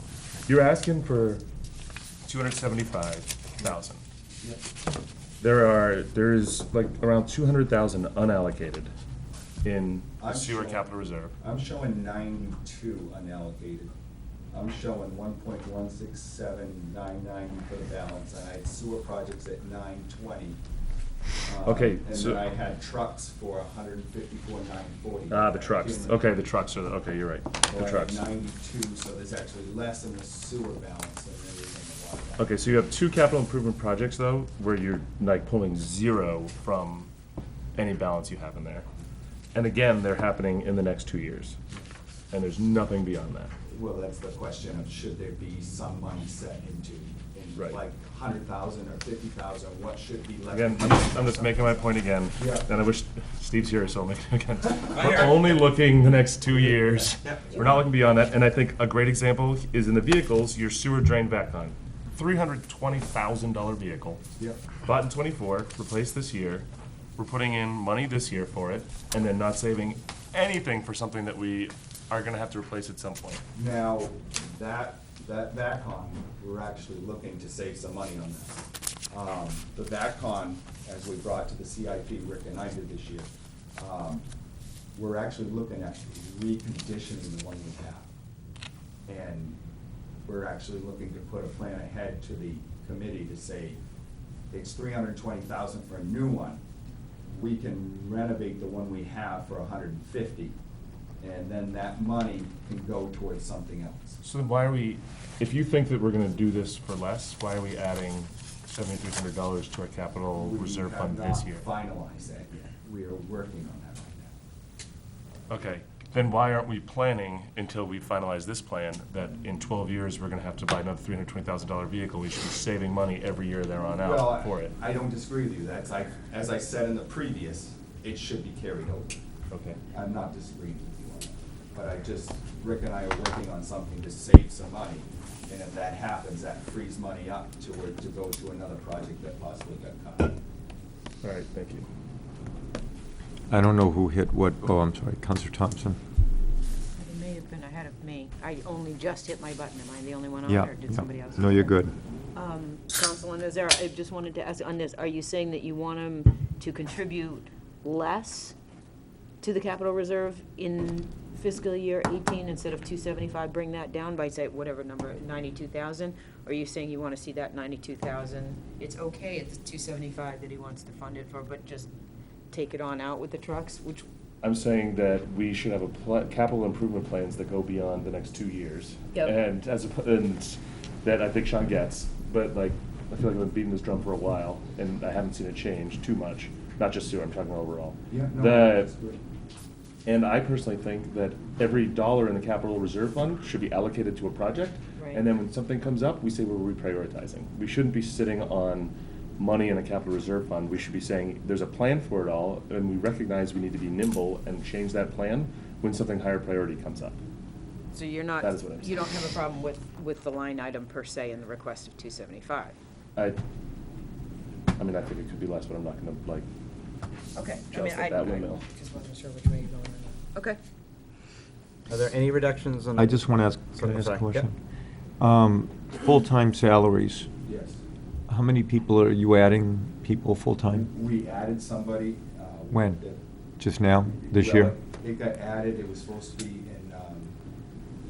you're asking for two hundred seventy-five thousand. There are, there is like around two hundred thousand unallocated in the I'm sewer sure. capital reserve. I'm showing ninety-two unallocated. I'm showing one point one six seven nine nine for the balance, and I had sewer projects at nine twenty. Uh, Okay, And so- then I had trucks for hundred and fifty-four nine forty. Ah, the trucks, okay, the trucks are, the- okay, you're right, the trucks. ninety-two, so there's actually less in the sewer balance than there is in the water. balance. Okay, so you have two capital improvement projects though, where you're like pulling zero from any balance you have in there. And again, they're happening in the next two years, and there's nothing beyond that. Well, that's the question of should there be some money set into, Right. in like hundred thousand or fifty thousand, what should be left? Again, I'm just, I'm just making my point again, Yeah. and I wish Steve's here, so I'll make it again. I We're heard. only looking the next two years. Yeah. We're not looking beyond that, and I think a great example is in the vehicles, your sewer drain back on. Three hundred twenty thousand dollar vehicle. Yep. Bought in twenty-four, replaced this year. We're putting in money this year for it, and then not saving anything for something that we are gonna have to replace at some point. Now, that, that VACCON, we're actually looking to save some money on that. Um, The VACCON, as we brought to the CIP, Rick and I did this year, um, we're actually looking at reconditioning the one we have. And we're actually looking to put a plan ahead to the committee to say, it's three hundred and twenty thousand for a new one. We can renovate the one we have for a hundred and fifty, and then that money can go towards something else. So then why are we, if you think that we're gonna do this for less, why are we adding seventy-three hundred dollars to our capital reserve fund this year? We have not finalized that yet. We are working on that right now. Okay, then why aren't we planning until we finalize this plan, that in twelve years, we're gonna have to buy another three hundred twenty thousand dollar vehicle? We should be saving money every year there on Well, out I- for it. I don't disagree with you. That's like, as I said in the previous, it should be carried over. Okay. I'm not disagreeing with you on that, but I just, Rick and I are working on something to save some money. And if that happens, that frees money up to, to go to another project that possibly got cut. All right, thank you. I don't know who hit what, oh, I'm sorry, Counselor Thompson? It may have been ahead of me. I only just hit my button. Am I the only one on Yeah. there? or Did yeah. somebody else? No, you're good. Um, Councilman Azar, I just wanted to ask on this, are you saying that you want them to contribute less to the capital reserve in fiscal year 18 instead of 275, bring that down by, say, whatever number, 92,000? Or are you saying you want to see that 92,000? It's okay, it's 275 that he wants to fund it for, but just take it on out with the trucks, which, I'm saying that we should have a pla- capital improvement plans that go beyond the next two years. Yep. And as, a- and that I think Sean gets, but like, I feel like I've been beating this drum for a while, and I haven't seen it change too much, not just sewer, I'm talking about overall. Yeah, no, The- that's good. And I personally think that every dollar in the capital reserve fund should be allocated to a project. Right. And then when something comes up, we say we're reprioritizing. We shouldn't be sitting on money in a capital reserve fund. We should be saying, there's a plan for it all, and we recognize we need to be nimble and change that plan when something higher priority comes up. so you're not, That is what I'm you don't have a problem with, with the line item per se in the request of 275? I, I mean, I think it could be less, but I'm not gonna like, Okay, I Just mean, I, at that windmill. I just wasn't sure which way you're going on that. Okay. Are there any reductions on? I just want to ask, can I ask a Sorry, yep. question? Um, Full-time salaries, Yes. how many people are you adding, people full-time, We added somebody. uh, When? that- just now, this Well, year? It got added, it was supposed to be in, um,